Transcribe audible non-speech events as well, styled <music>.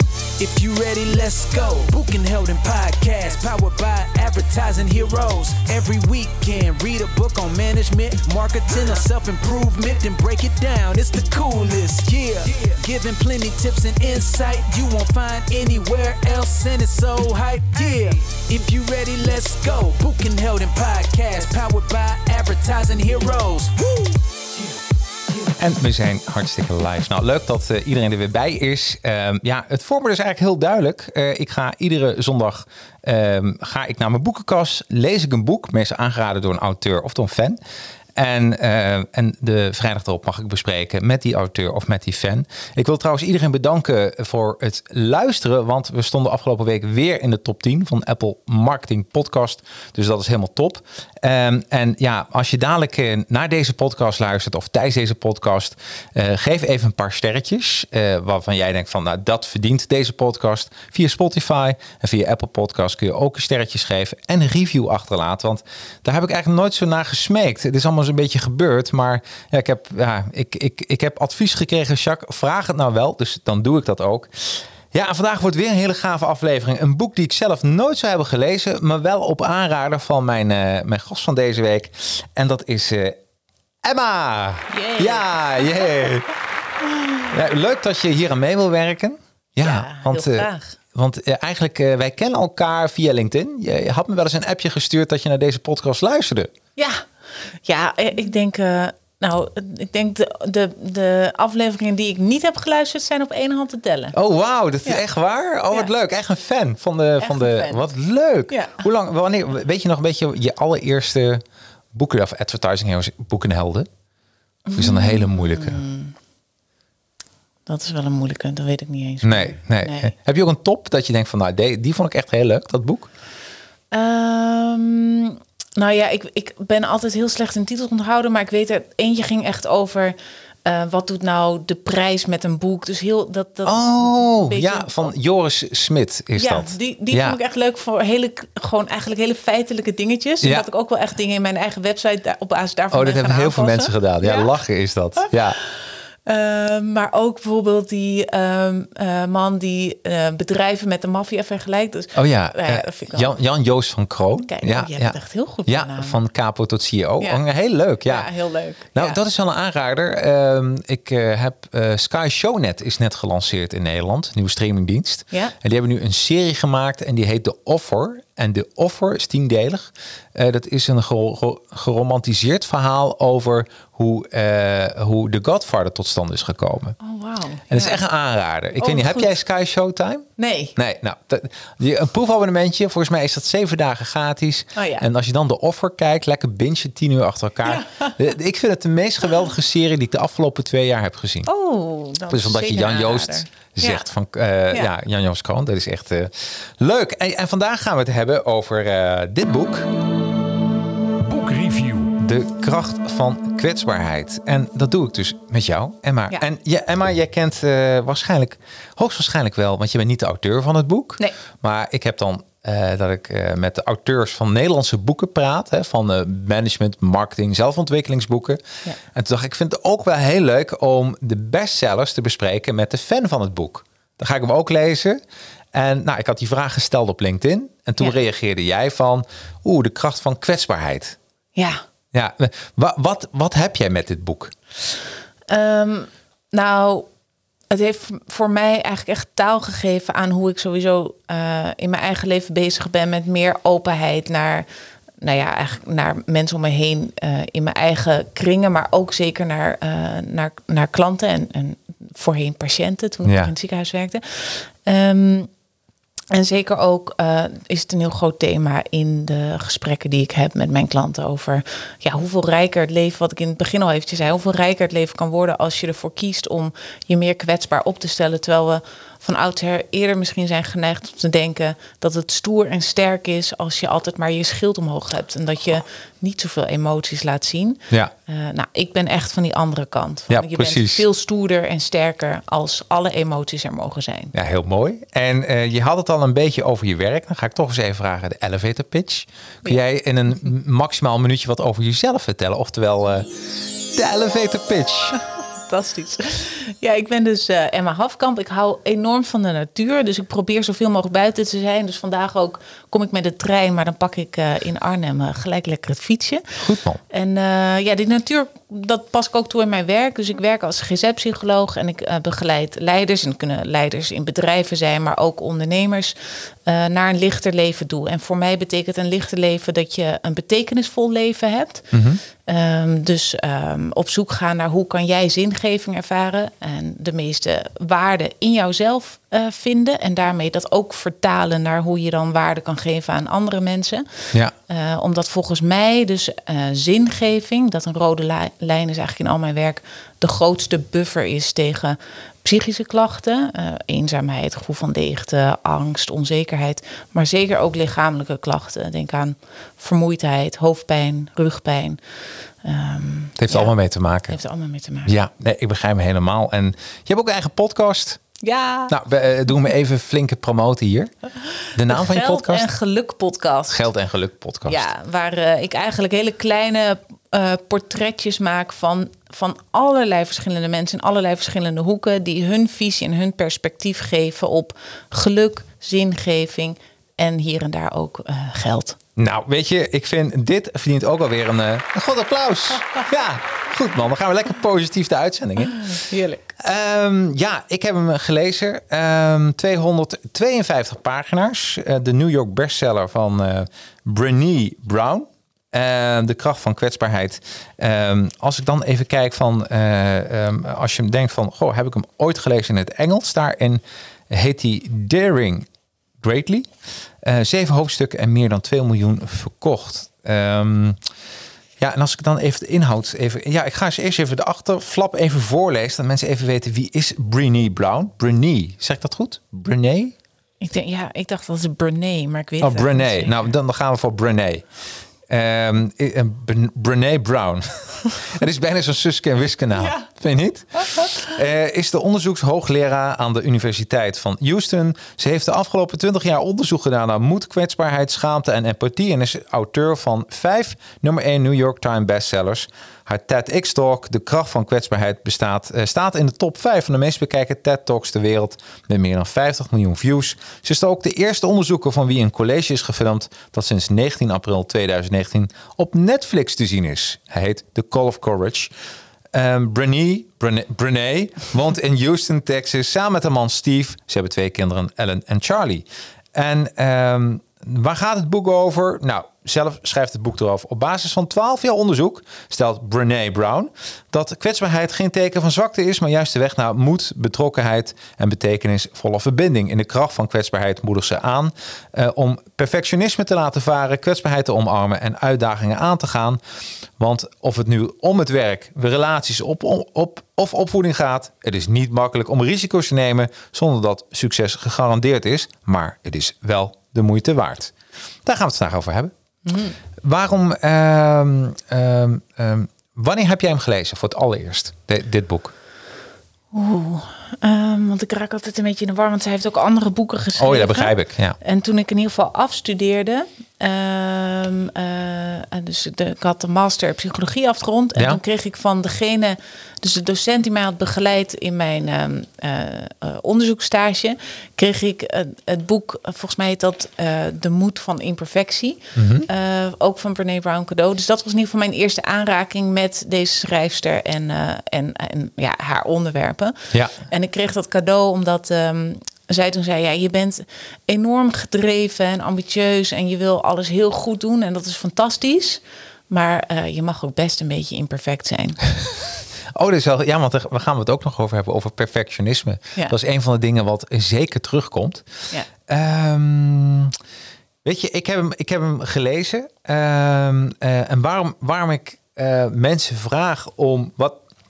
If you ready, let's go. Book and Held in Podcast, powered by Advertising Heroes. Every weekend, read a book on management, marketing, or self improvement, then break it down. It's the coolest, yeah. Giving plenty tips and insight you won't find anywhere else, and it's so hype, yeah. If you ready, let's go. Book and Held in Podcast, powered by Advertising Heroes. Woo! En we zijn hartstikke live. Nou, leuk dat eh, iedereen er weer bij is. Ehm, ja, het format is eigenlijk heel duidelijk. Eh, ik ga iedere zondag ehm, ga ik naar mijn boekenkast, lees ik een boek, meestal aangeraden door een auteur of door een fan. En, eh, en de vrijdag erop mag ik bespreken met die auteur of met die fan. Ik wil trouwens iedereen bedanken voor het luisteren. Want we stonden afgelopen week weer in de top 10 van Apple Marketing Podcast. Dus dat is helemaal top. Ehm, en ja, als je dadelijk eh, naar deze podcast luistert of tijdens deze podcast, eh, geef even een paar sterretjes. waarvan jij denkt van, nou, dat verdient deze podcast. Via Spotify en via Apple Podcast kun je ook sterretjes geven en een review achterlaten. Want daar heb ik eigenlijk nooit zo naar gesmeekt. Het is allemaal zo'n beetje gebeurd. Maar ja, ik, heb, ja, ik, ik, ik heb advies gekregen, Jacques, vraag het nou wel. Dus dan doe ik dat ook. Ja, vandaag wordt weer een hele gave aflevering. Een boek die ik zelf nooit zou hebben gelezen, maar wel op aanrader van mijn, eh, mijn gast van deze week. En dat is eh, Emma. Ja, leuk dat je hier aan mee wil werken. Ja, Ja, want, heel eh, graag. want eigenlijk, wij kennen elkaar via LinkedIn. Je, je had me wel eens een appje gestuurd dat je naar deze podcast luisterde. Ja, ja eh, ik denk. eh, nou, ik denk de, de, de afleveringen die ik niet heb geluisterd zijn op één hand te tellen. Oh, wauw, dat is Ja. echt waar? Oh, wat Ja. leuk. Echt een fan van de... van de. Wat leuk. Ja. Hoe lang, wanneer, weet je nog een beetje je allereerste boeken of advertising boekenhelden? Of is dat een hele moeilijke? Mm. Dat is wel een moeilijke, dat weet ik niet eens. Nee, nee, Nee. Heb je ook een top dat je denkt van, nou, die, die vond ik echt heel leuk, dat boek? Ehm, nou ja, ik, ik ben altijd heel slecht in titels onthouden, maar ik weet er eentje ging echt over eh, wat doet nou de prijs met een boek. Dus heel dat. dat Oh, beetje- ja, van Joris Smit is ja, dat. die, die ja. vond ik echt leuk voor hele, gewoon eigenlijk hele feitelijke dingetjes. Ja. En dat ik ook wel echt dingen in mijn eigen website daar, op basis daarvan Oh, dat ben hebben heel veel mensen gedaan. Ja, Ja. lachen is dat. Ja. Eh, maar ook bijvoorbeeld die ehm, eh, man die eh, bedrijven met de maffia vergelijkt. Dus, Oh ja, ja, eh, Jan, Jan Joost van Kroon. Kijk, ja, jij bent echt heel goed Ja, van capo tot CEO. Ja. Oh, heel leuk, ja. ja. heel leuk. Nou, Ja. dat is wel een aanrader. Ehm, ik heb Sky Shownet is net gelanceerd in Nederland, een nieuwe streamingdienst. Ja. En die hebben nu een serie gemaakt en die heet The Offer. En The Offer is tiendelig. Eh, dat is een gero- gero- geromantiseerd verhaal over hoe, eh, hoe The Godfather tot stand is gekomen. Oh, wauw. En dat is echt een aanrader. Ik Oh, weet niet, heb goed. jij Sky Showtime? Nee. Nee, nou, dat- een proefabonnementje. Volgens mij is dat zeven dagen gratis. Oh ja. En als je dan de offer kijkt, lekker binge tien uur achter elkaar. <laughs> De- Ik vind het de meest geweldige serie die ik de afgelopen twee jaar heb gezien. Oh, dat dus is omdat je Jan Joost. Zegt Ja. van eh, ja. Ja. Jan Joost Kroon. Dat is echt eh, leuk. En, en vandaag gaan we het hebben over eh, dit boek. Boekreview. De kracht van kwetsbaarheid. En dat doe ik dus met jou, Emma. Ja. En ja, Emma, jij kent eh, waarschijnlijk, hoogstwaarschijnlijk wel, want je bent niet de auteur van het boek. Nee. Maar ik heb dan eh, dat ik eh, met de auteurs van Nederlandse boeken praat. Hè, van eh, management, marketing, zelfontwikkelingsboeken. Ja. En toen dacht ik, ik vind het ook wel heel leuk om de bestsellers te bespreken met de fan van het boek. Dan ga ik hem ook lezen. En nou, ik had die vraag gesteld op LinkedIn. En toen Ja. reageerde jij van, oeh, de kracht van kwetsbaarheid. Ja. Ja, wat, wat, wat heb jij met dit boek? Ehm, nou, het heeft voor mij eigenlijk echt taal gegeven aan hoe ik sowieso eh, in mijn eigen leven bezig ben met meer openheid naar, nou ja, eigenlijk naar mensen om me heen eh, in mijn eigen kringen, maar ook zeker naar, eh, naar, naar klanten en, en voorheen patiënten toen ik Ja. in het ziekenhuis werkte. Ehm, en zeker ook eh, is het een heel groot thema in de gesprekken die ik heb met mijn klanten over ja, hoeveel rijker het leven, wat ik in het begin al eventjes zei, hoeveel rijker het leven kan worden als je ervoor kiest om je meer kwetsbaar op te stellen. Terwijl we van oudsher eerder misschien zijn geneigd om te denken dat het stoer en sterk is als je altijd maar je schild omhoog hebt en dat je niet zoveel emoties laat zien. Ja. Uh, nou, ik ben echt van die andere kant. Van, Ja, je precies. bent veel stoerder en sterker als alle emoties er mogen zijn. Ja, heel mooi. En eh, je had het al een beetje over je werk. Dan ga ik toch eens even vragen, de elevator pitch. Kun jij in een maximaal minuutje wat over jezelf vertellen? Oftewel, eh, de elevator pitch. Fantastisch. Ja, ik ben dus eh, Emma Hafkamp. Ik hou enorm van de natuur. Dus ik probeer zoveel mogelijk buiten te zijn. Dus vandaag ook kom ik met de trein. Maar dan pak ik eh, in Arnhem eh, gelijk lekker het fietsje. Goed man. En ja, die natuur, dat pas ik ook toe in mijn werk. Dus ik werk als GZ-psycholoog en ik begeleid leiders. En kunnen leiders in bedrijven zijn, maar ook ondernemers. naar een lichter leven toe. En voor mij betekent een lichter leven dat je een betekenisvol leven hebt. Ehm, dus ehm, op zoek gaan naar hoe kan jij zingeving ervaren. En de meeste waarden in jouzelf eh, vinden. En daarmee dat ook vertalen naar hoe je dan waarde kan geven aan andere mensen. Ja. Eh, omdat volgens mij dus eh, zingeving, dat een rode li- lijn is eigenlijk in al mijn werk, de grootste buffer is tegen psychische klachten, eh, eenzaamheid, gevoel van leegte, angst, onzekerheid, maar zeker ook lichamelijke klachten. Denk aan vermoeidheid, hoofdpijn, rugpijn. Ehm, Het heeft ja, allemaal mee te maken. heeft er allemaal mee te maken. Ja, nee, ik begrijp me helemaal. En je hebt ook een eigen podcast. Ja. Nou, we, eh, doen we even flinke promoten hier. De naam van je Geld podcast? en geluk podcast. Geld en Geluk podcast. Ja, waar eh, ik eigenlijk hele kleine eh, portretjes maak van, van allerlei verschillende mensen in allerlei verschillende hoeken, die hun visie en hun perspectief geven op geluk, zingeving en hier en daar ook geld. Nou, weet je, ik vind dit verdient ook alweer een, eh, een goed applaus. <laughs> Ja, goed man. Dan gaan we lekker positief de uitzending in. Heerlijk. Ehm, ja, ik heb hem gelezen. Ehm 252 pagina's. Eh, de New York bestseller van eh Brené Brown. Ehm, de kracht van kwetsbaarheid. Ehm, als ik dan even kijk van... ehm, als je denkt van... Goh, heb ik hem ooit gelezen in het Engels? Daarin heet hij Daring Greatly. Eh, zeven hoofdstukken en meer dan 2 miljoen verkocht. Ehm, ja, en als ik dan even de inhoud even... Ja, ik ga eens eerst even de achterflap even voorlezen... dat mensen even weten wie is Brené Brown. Brené, zeg ik dat goed? Brené? Ik, denk, ja, ik dacht dat is Brené, maar ik weet Oh, het Brené. Nou, dan, dan gaan we voor Brené. Ehm eh, eh, Bre- Brené Brown. <laughs> Het is bijna zo'n Suske en. Ja. Vind je niet? Eh, is de onderzoekshoogleraar aan de Universiteit van Houston. Ze heeft de afgelopen 20 jaar onderzoek gedaan naar moed, kwetsbaarheid, schaamte en empathie. En is auteur van vijf nummer 1 New York Times bestsellers. Haar TEDx-talk, De kracht van kwetsbaarheid, bestaat, eh, staat in de top 5 van de meest bekeken TED-talks ter wereld. Met meer dan 50 miljoen views. Ze is ook de eerste onderzoeker van wie een college is gefilmd. dat sinds 19 april 2019 op Netflix te zien is. Hij heet The Call of Courage. Um, Brené, Brené, woont in Houston, Texas, samen met haar man Steve. Ze hebben twee kinderen, Ellen en Charlie. En ehm, waar gaat het boek over? Nou, zelf schrijft het boek erover. Op basis van 12 jaar onderzoek stelt Brené Brown dat kwetsbaarheid geen teken van zwakte is, maar juist de weg naar moed, betrokkenheid en betekenisvolle verbinding. In de kracht van kwetsbaarheid moedigt ze aan eh, om perfectionisme te laten varen, kwetsbaarheid te omarmen en uitdagingen aan te gaan. Want of het nu om het werk, relaties op, op, of opvoeding gaat, het is niet makkelijk om risico's te nemen zonder dat succes gegarandeerd is, maar het is wel de moeite waard. Daar gaan we het vandaag over hebben. Waarom, ehm, ehm, ehm, wanneer heb jij hem gelezen voor het allereerst, de- dit boek? Oeh, want ik raak altijd een beetje in de war, want zij heeft ook andere boeken geschreven. Oh ja, dat begrijp ik. Ja. En toen ik in ieder geval afstudeerde, en dus de, ik had de master psychologie afgerond. En Ja. toen kreeg ik van degene, dus de docent die mij had begeleid in mijn ehm, eh, eh, onderzoekstage, kreeg ik het, het boek, volgens mij heet dat eh, De Moed van Imperfectie. Eh, ook van Brené Brown cadeau. Dus dat was in ieder geval mijn eerste aanraking met deze schrijfster en, en, en ja, haar onderwerpen. Ja. En ik kreeg dat cadeau omdat ehm, zij toen zei: Ja, je bent enorm gedreven en ambitieus en je wil alles heel goed doen en dat is fantastisch. Maar je mag ook best een beetje imperfect zijn. <laughs> Oh, is wel, ja, want daar we gaan we het ook nog over hebben, over perfectionisme. Ja. Dat is een van de dingen wat zeker terugkomt. Ja. Ehm, weet je, ik heb hem, ik heb hem gelezen. Ehm, eh, en waarom, waarom ik eh, mensen vraag om wat